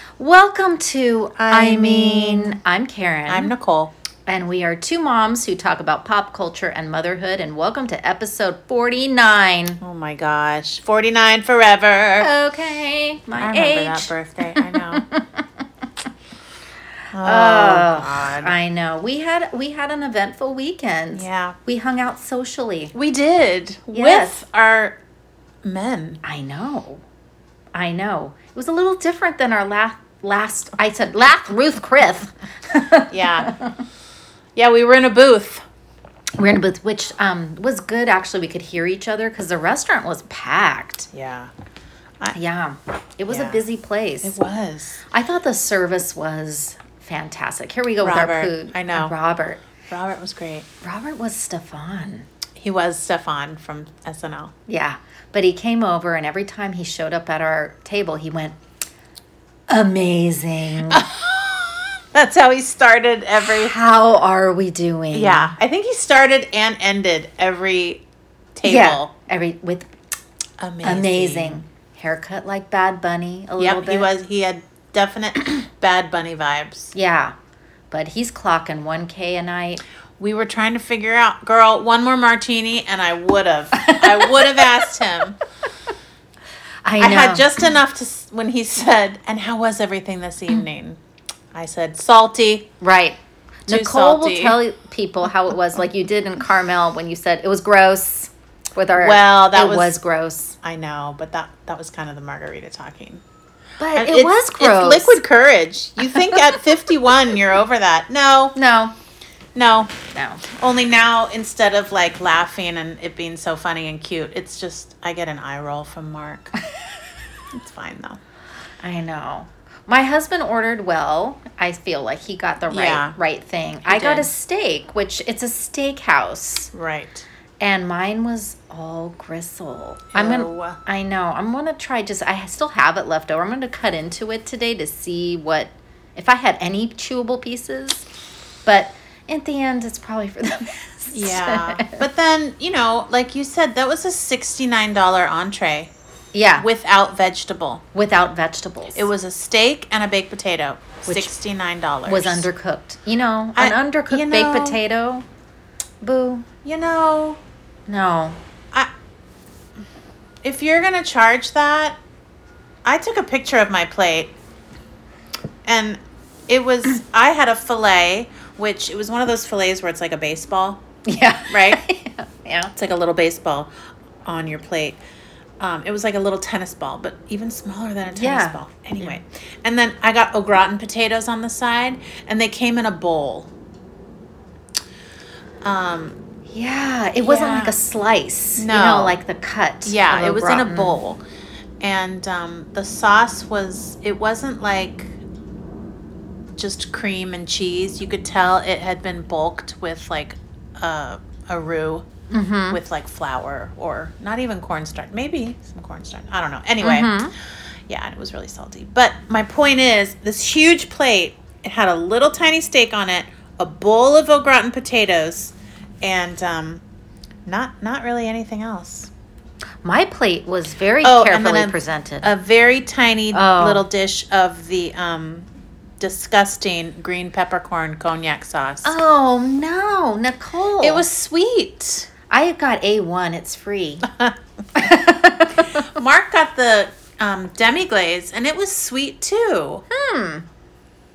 Welcome to I, I mean, I'm Karen. I'm Nicole. and we are two moms who talk about pop culture and motherhood. And welcome to episode 49. Oh my gosh. 49 forever. Okay, my I remember Oh, age. that birthday. I know. Uh, oh, Ugh, God. I know. We had we had an eventful weekend. yeah. We hung out socially. We did Yes. with our men. I know. I know. It was a little different than our last last I said last Ruth Criff. Yeah. yeah, we were in a booth. We're in a booth, which um was good actually. We could hear each other because the restaurant was packed. Yeah. Yeah. It was Yeah. a busy place. It was. I thought the service was fantastic. Here we go with our Robert, food. I know. Uh, Robert. Robert was great. Robert was Stefan. He was Stefan from SNL. Yeah. But he came over, and every time he showed up at our table, he went, Amazing. That's how he started every How are we doing? Yeah, I think he started and ended every table. Yeah. Every, with Amazing. amazing. Haircut like Bad Bunny a little Yep, bit. he was. He had definite Bad Bunny vibes. Yeah. But he's clocking 1K a night. We were trying to figure out, girl, one more martini, and I would have. I would have asked him. I, know. I had just enough to s- when he said, "And how was everything Mm. this evening?" I said, "Salty." Right. Too Nicole will salty. tell people how it was, like you did in Carmel when you said it was gross. With our Well, that it was, was- gross, I know, but that that was kind of the margarita talking. Uh, but it It's- was gross. It's liquid courage. You think at fifty-one you're over that? No, No, no. no. Only now, instead of like laughing and it being so funny and cute, it's just I get an eye roll from Mark. it's fine though. I know. My husband ordered well. I feel like he got the right Yeah. right thing. I got a did. steak, which it's a steakhouse, Right. and mine was all gristle. I'm Ew. gonna. I know. I'm gonna try. Just I still have it left over. I'm gonna cut into it today to see what if I had any chewable pieces. But at the end, it's probably for the best. Yeah. but then, you know, like you said, that was a $69 entree yeah. without vegetable. without vegetables, It was a steak and a baked potato. $69. was undercooked. You know, an I- undercooked you baked know- potato. Boo. You know, No. I if you're gonna charge that, I took a picture of my plate, and it was I had a fillet, which it was one of those fillets where it's like a baseball, Yeah. right? yeah. it's like a little baseball on your plate. Um, it was like a little tennis ball, but even smaller than a tennis Yeah. ball. Anyway, and then I got au gratin potatoes on the side, and they came in a bowl. Um, Yeah. It wasn't Yeah. like a slice. You No. know, like the cut. of Yeah, it was in gratin. a bowl. And um, the sauce was, it wasn't like just cream and cheese. You could tell it had been bulked with like a, a roux with like flour or not even cornstarch. Maybe some cornstarch. I don't know. Anyway, yeah, and it was really salty. But my point is this huge plate, it had a little tiny steak on it, a bowl of au gratin potatoes, and um, not not really anything else. My plate was very Oh, and Uh, then carefully a- presented. a very tiny Oh. little dish of the um, disgusting green peppercorn cognac sauce. oh no, Nicole. It was sweet. I got A one. It's free. Mark got the um, demi glaze, and it was sweet too. hmm.